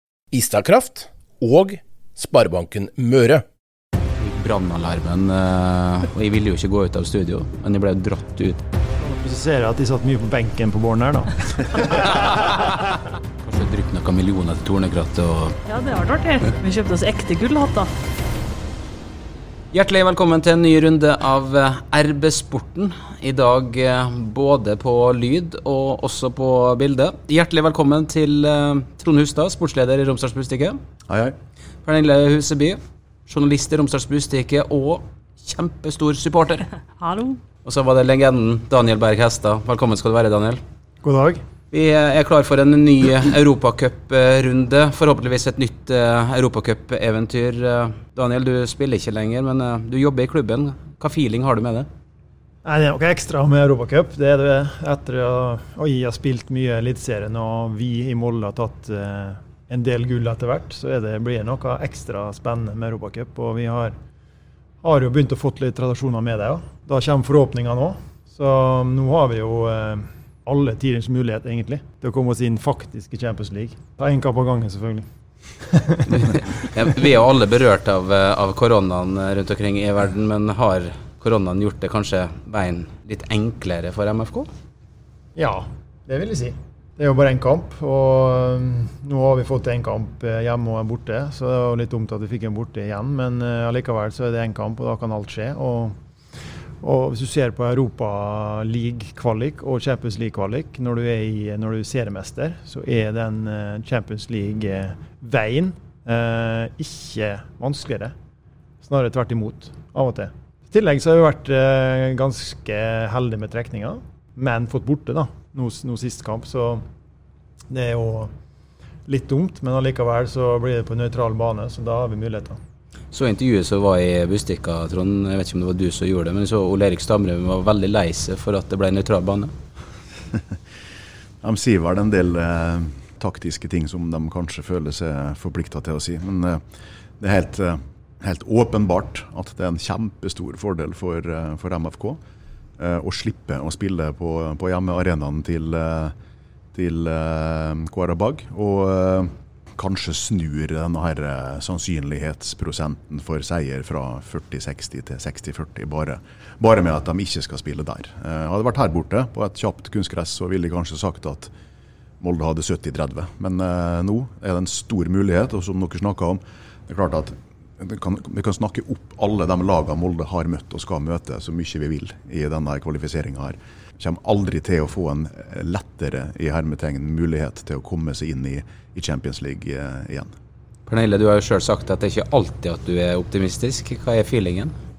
Istakraft og Sparebanken Møre. Brannalarmen, eh, og jeg ville jo ikke gå ut av studio, men jeg ble dratt ut. Så ser jeg at de satt mye på benken på Bården her, da. Kanskje drypp noen millioner til Tornekrattet og Ja, det har vært artig. Vi kjøpte oss ekte gullhatter. Hjertelig velkommen til en ny runde av eh, RB-sporten. I dag eh, både på lyd og også på bilde. Hjertelig velkommen til eh, Trond Hustad, sportsleder i Romsdals Bustikke. Hei, hei. Pernille Huseby, journalist i Romsdals Bustikke og kjempestor supporter. Hallo. Og så var det legenden Daniel Berg Hestad. Velkommen skal du være, Daniel. God dag. Vi er klar for en ny europacuprunde. Forhåpentligvis et nytt eh, europacupeventyr. Eh, Daniel, du spiller ikke lenger, men eh, du jobber i klubben. Hva feeling har du med det? Nei, Det er noe ekstra med Europacup. Det er det etter Oi, jeg har spilt mye Eliteserien, og vi i Molde har tatt en del gull etter hvert, så det, blir det noe ekstra spennende med Europacup. Og vi har, har jo begynt å få litt tradisjoner med det. Ja. Da kommer forhåpningene nå. Så nå har vi jo alle tidens mulighet, egentlig, til å komme oss inn faktisk i Champions League. Ta én kamp av gangen, selvfølgelig. Ja, vi er jo alle berørt av, eh, av koronaen rundt omkring i verden, men har koronaen gjort det kanskje veien litt enklere for MFK? Ja, det vil jeg si. Det er jo bare én kamp, og um, nå har vi fått én kamp eh, hjemme og en borte. Så det er jo litt dumt at vi fikk en borte igjen, men allikevel så er det én kamp, og da kan alt skje. Og, og hvis du ser på Europa League-kvalik og Champions League-kvalik, når når du er seriemester, så er den uh, Champions League-veien eh, ikke vanskeligere. Snarere tvert imot, av og til. I tillegg så har vi vært eh, ganske heldige med trekninga, men fått borte da, nå, nå sist kamp. Så det er jo litt dumt, men allikevel så blir det på nøytral bane, så da har vi muligheter. Så intervjuet som var i Bustikka, Trond, jeg vet ikke om det var du som gjorde det, men så Ole Erik Stamrum var veldig lei seg for at det ble nøytral bane. De sier vel en del eh, taktiske ting som de kanskje føler seg forplikta til å si. Men eh, det er helt, eh, helt, åpenbart at det er en kjempestor fordel for, eh, for MFK eh, å slippe å spille på, på hjemmearenaen til, eh, til Kvarabag. Og kanskje snur denne her sannsynlighetsprosenten for seier fra 40-60 til 60-40, bare, bare, med at de ikke skal spille der. Eh, hadde vært her borte på et kjapt kunstgress, så ville de kanskje sagt at Molde hadde 70-30. Men eh, nå er det en stor mulighet, og som dere snakka om, det er klart at kan, vi kan snakke opp alle de lagene Molde har møtt og skal møte, så mye vi vil i denne kvalifiseringa her. Vi kommer aldri til å få en lettere i hermetegn mulighet til å komme seg inn i, i Champions League eh, igjen. Pernille, du har jo sjøl sagt at det er ikke alltid at du er optimistisk. Hva er feelingen?